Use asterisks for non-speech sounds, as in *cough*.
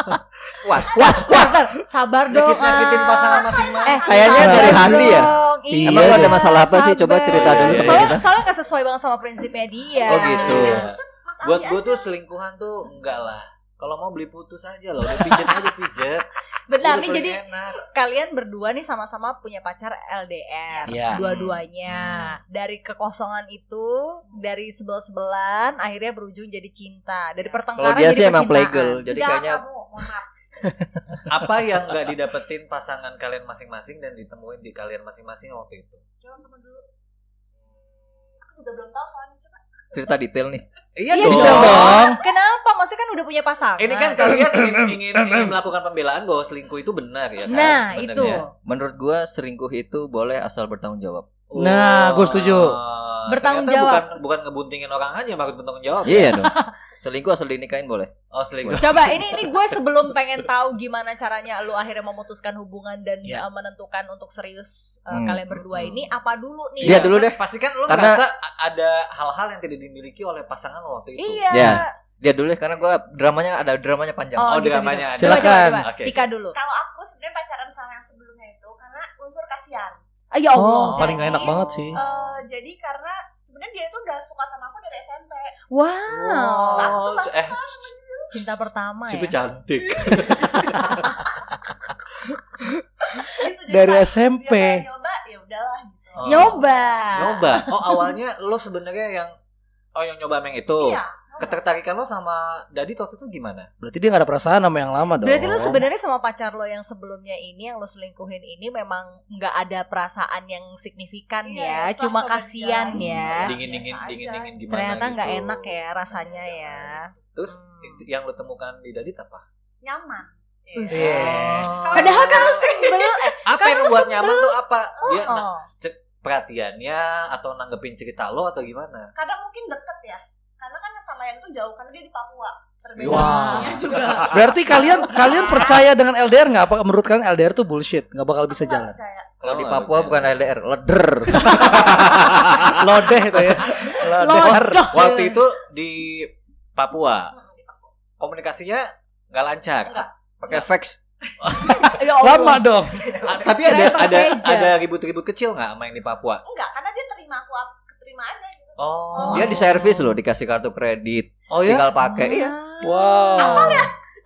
puas puas puas. Sabar dong. Nyakit-nyakitin ah. pasangan Eh, masing-masing. Kayaknya sabar dari Handi ya? Iya. Emang lu ada masalah apa sih? Coba cerita dulu sama soalnya, kita. Soalnya gak sesuai banget sama prinsipnya dia. Oh, gitu. Iya. Buat gue tuh selingkuhan tuh enggak lah. Kalau mau beli putus aja loh, udah pijet aja pijet. *laughs* Benar nih jadi enak. kalian berdua nih sama-sama punya pacar LDR. Iya. Dua-duanya. Hmm. Dari kekosongan itu, dari sebel-sebelan akhirnya berujung jadi cinta. Dari Kalau pertengkaran dia jadi sih emang playgirl, jadi Enggak, kayaknya kamu, maaf. *laughs* Apa yang nggak didapetin pasangan kalian masing-masing dan ditemuin di kalian masing-masing waktu itu? Coba temen dulu. Aku juga belum tahu soalnya coba. cerita detail nih. Iya, Iya dong. dong. Kenapa? Maksudnya kan udah punya pasangan. Ini kan kalian *clears throat* ingin, ingin, *clears throat* ingin melakukan pembelaan bahwa selingkuh itu benar ya kan? Nah, sebenarnya? itu. Menurut gua selingkuh itu boleh asal bertanggung jawab. Nah, gua setuju. Bertanggung jawab. Bukan, bukan ngebuntingin orang aja, yang harus bertanggung jawab. Iya dong. *laughs* Selingkuh asal dinikahin boleh. Oh, selingkuh. Coba ini ini gue sebelum pengen tahu gimana caranya lu akhirnya memutuskan hubungan dan Ya. uh, menentukan untuk serius uh, Hmm. kalian berdua ini apa dulu nih? Dia dulu deh. Pasti kan lu Karena- ngerasa ada hal-hal yang tidak dimiliki oleh pasangan lo waktu itu. Iya. Ya. Dia dulu deh karena gua dramanya ada dramanya panjang. Oh, gitu, dramanya gitu. ada. Coba coba Silakan. coba. Oke. Tika dulu. Kalau aku sebenarnya pacaran sama yang sebelumnya itu karena unsur kasihan. Ah, ya Allah. Oh, paling gak enak banget sih. Eh, jadi karena sebenarnya dia itu udah suka sama aku dari SMP. Wow. Wow, Satu eh, Cinta pertama situ ya. cantik. Gitu, Dari pas SMP. Dia nyoba, ya udahlah gitu. Oh. Nyoba. Nyoba. Oh, awalnya lo sebenarnya yang oh yang nyoba yang itu. Iya. Ketertarikan lo sama Dadit waktu itu gimana? Berarti dia gak ada perasaan sama yang lama dong. Berarti lu sebenarnya sama pacar lo yang sebelumnya ini yang lo selingkuhin ini memang nggak ada perasaan yang signifikan Iya, ya, cuma kasihan ya. Dingin-dingin biasa aja. dingin-dingin gimana Ternyata nggak gitu. enak ya rasanya ya. Terus Hmm. yang lo temukan di Dadit apa? Nyaman. Iya. Padahal kan lu sebel eh, Apa yang buat nyaman tuh apa? Dia na- oh. perhatiannya atau nanggepin cerita lo atau gimana? Kadang mungkin deket ya. Sama yang itu jauh karena dia di Papua. Wah. dunia juga. Berarti kalian kalian percaya dengan LDR nggak? Apa menurut kalian LDR tuh bullshit, nggak bakal bisa Aku jalan? percaya. Kalau di Oh, Papua bisa. bukan LDR, leder. *laughs* Lodeh itu ya. Lodeh. Waktu itu di Papua komunikasinya nggak lancar. Enggak. Pakai fax. *laughs* Ya Allah. Lama dong. Ah, tapi ada ada ada ribut-ribut kecil nggak main di Papua? Enggak, karena dia terima aku terima aja. Oh, Dia di servis loh, dikasih kartu kredit, Oh ya. tinggal pakai. Iya. Wow.